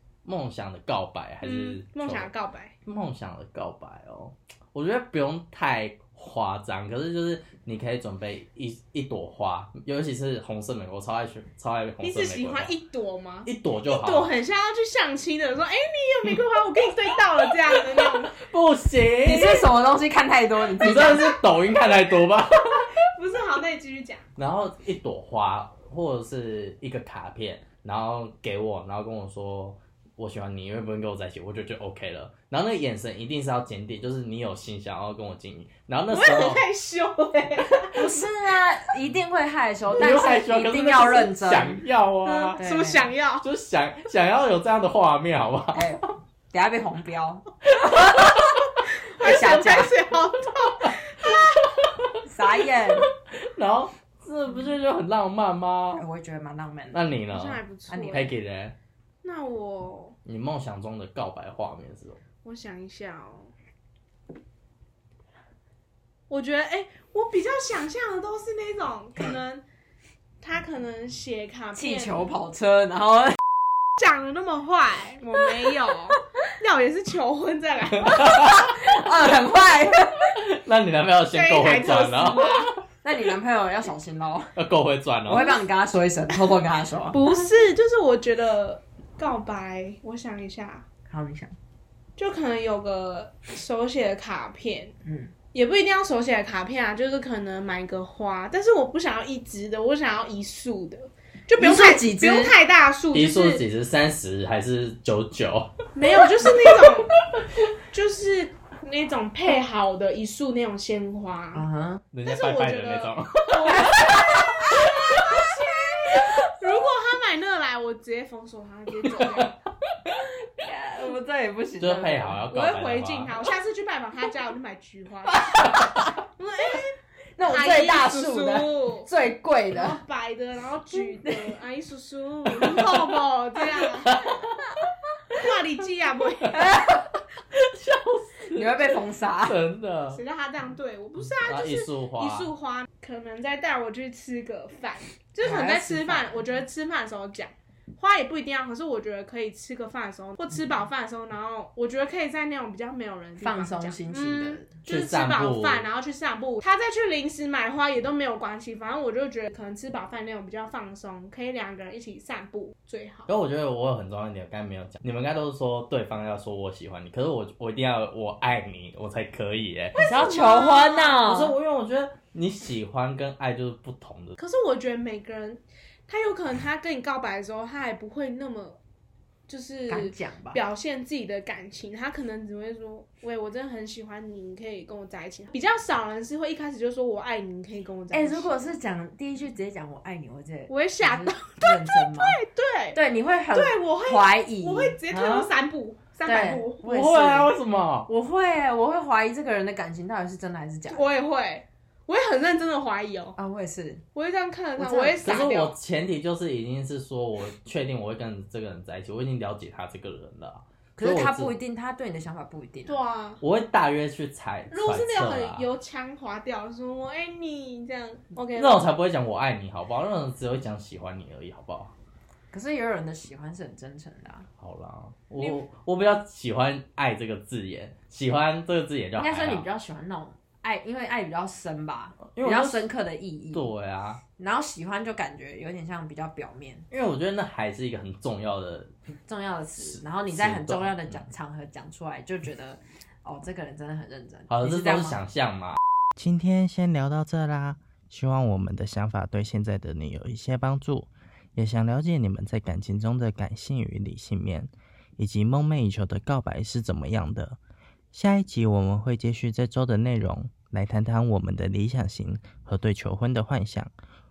梦想的告白还是嗯，梦想的告白，梦想的告白哦？我觉得不用太夸张，可是就是你可以准备一一朵花，尤其是红色玫瑰，我超爱选，超爱红你色玫瑰。只喜欢一朵吗？一朵就一好，朵很像要去相亲的，说，哎，你有玫瑰花，我跟你对到了这样的那种，不行。你是什么东西看太多？你自你己真的是抖音看太多吧？不是好，那你继续讲。然后一朵花或者是一个卡片，然后给我，然后跟我说我喜欢你，愿不愿意跟我在一起，我就觉得 OK 了。然后那个眼神一定是要坚定，就是你有心想要跟我经营。然后那我时也 很候害羞哎、不是啊，一定会害羞，但你又害羞是一定要认真可。是那就是想要啊，嗯，什么想要？就是想想要有这样的画面，好不好？哎，等下被红 标，拍被下手架拍，手，好傻眼。 然后这不是就很浪漫吗 哎？我也觉得蛮浪漫的。那啊你呢好像还不错、那你欸。 ？Peggy 呢？那我你梦想中的告白画面是什么？ 我想一下哦，我觉得哎、我比较想象的都是那种可能他可能写卡片，气球跑车，然后讲的那么坏，我 没有，那我也是求婚再来，啊，很快。 那你男朋友先这够一台会特转斯拉哦，那你男朋友要小心喽，要够会转我哦会。帮你跟他说一声，偷偷跟他说。不是，就是我觉得告白，我想一下，好，你想，就可能有个手写的卡片，嗯，也不一定要手写的卡片啊，就是可能买个花，但是我不想要一支的，我想要一束的，就不用一束太几不支用太 大束，一就束是几是三十还是九九？没有，就是那种 就是那种配好的一束那种鲜花。嗯哼，人家但是拜我拜觉的得那种。如果他买那来，我直接封锁他，直接走 掉， 我们这也不行，就是配好啊要我告白的会话回敬他。我下次去拜访他家，我就买菊 花。我说那种哎，最阿大姨叔数叔的、 最贵然后的，白的，然后橘的，阿姨叔叔，你 好不这样？话里记啊，不会，你会被封 杀。真的，谁叫他这样对我？不是然啊，后就是一束花，一束花，可能再带我去吃个饭，就是可能还要在吃吃饭饭，我觉得吃饭的时候讲。花也不一定要，可是我觉得可以吃个饭的时候，或吃饱饭的时候，然后我觉得可以在那种比较没有人的地方放松讲心情的嗯就去是吃散饱步饭然后去散步，他再去临时买花也都没有关系，反正我就觉得可能吃饱饭那种比较放松，可以两个人一起散步最好。可我觉得我有很重要一点，我刚才没有讲，你们应该都是说对方要说我喜欢你，可是我我一定要我爱你，我才可以哎、你是要求婚可是呢、我因为我觉得你喜欢跟爱就是不同的，可是我觉得每个人，他有可能他跟你告白的时候，他还不会那么就是敢讲吧？表现自己的感情，他可能只会说：“喂，我真的很喜欢你，你可以跟我在一起。”比较少人是会一开始就说我爱你，你可以跟我在哎、一起。如果嗯是讲第一句直接讲我爱你，我觉得我会吓到，认真吗？对对，你会很对，我会怀疑，我会直接退后啊三步，三百对步，我也不会啊，是为什么？我会，我会怀疑这个人的感情到底是真的还是假的我也会，我也很认真的怀疑哦，啊！我也是，我会这样看着我他，知道我会可是傻我掉。前提就是已经是说我确定我会跟这个人在一起，我已经了解他这个人了，可是所他以不我一知定，他对你的想法不一定、对，啊，我会大约去猜，如果是那种揣测啊很油腔滑调，说我爱你这样，OK，啊那种才不会讲我爱你，好不好？那种只会讲喜欢你而已，好不好？可是也有人的喜欢是很真诚的、啊，好啦，你我我比较喜欢“爱”这个字眼，喜欢这个字眼就应该还说你好比。较喜欢那种爱，因为爱比较深吧，啊因为比我较就深刻的意义。对啊，然后喜欢就感觉有点像比较表面因为我觉得那还是一个很重要的，重要的词，是然后你在是很重的要的嗯讲场合讲出来，就觉得哦，这个人真的很认真。好你的，是这这样都是吗？想象嘛。今天先聊到这啦，希望我们的想法对现在的你有一些帮助，也想了解你们在感情中的感性与理性面，以及梦寐以求的告白是怎么样的。下一集我们会接续这周的内容，来谈谈我们的理想型和对求婚的幻想。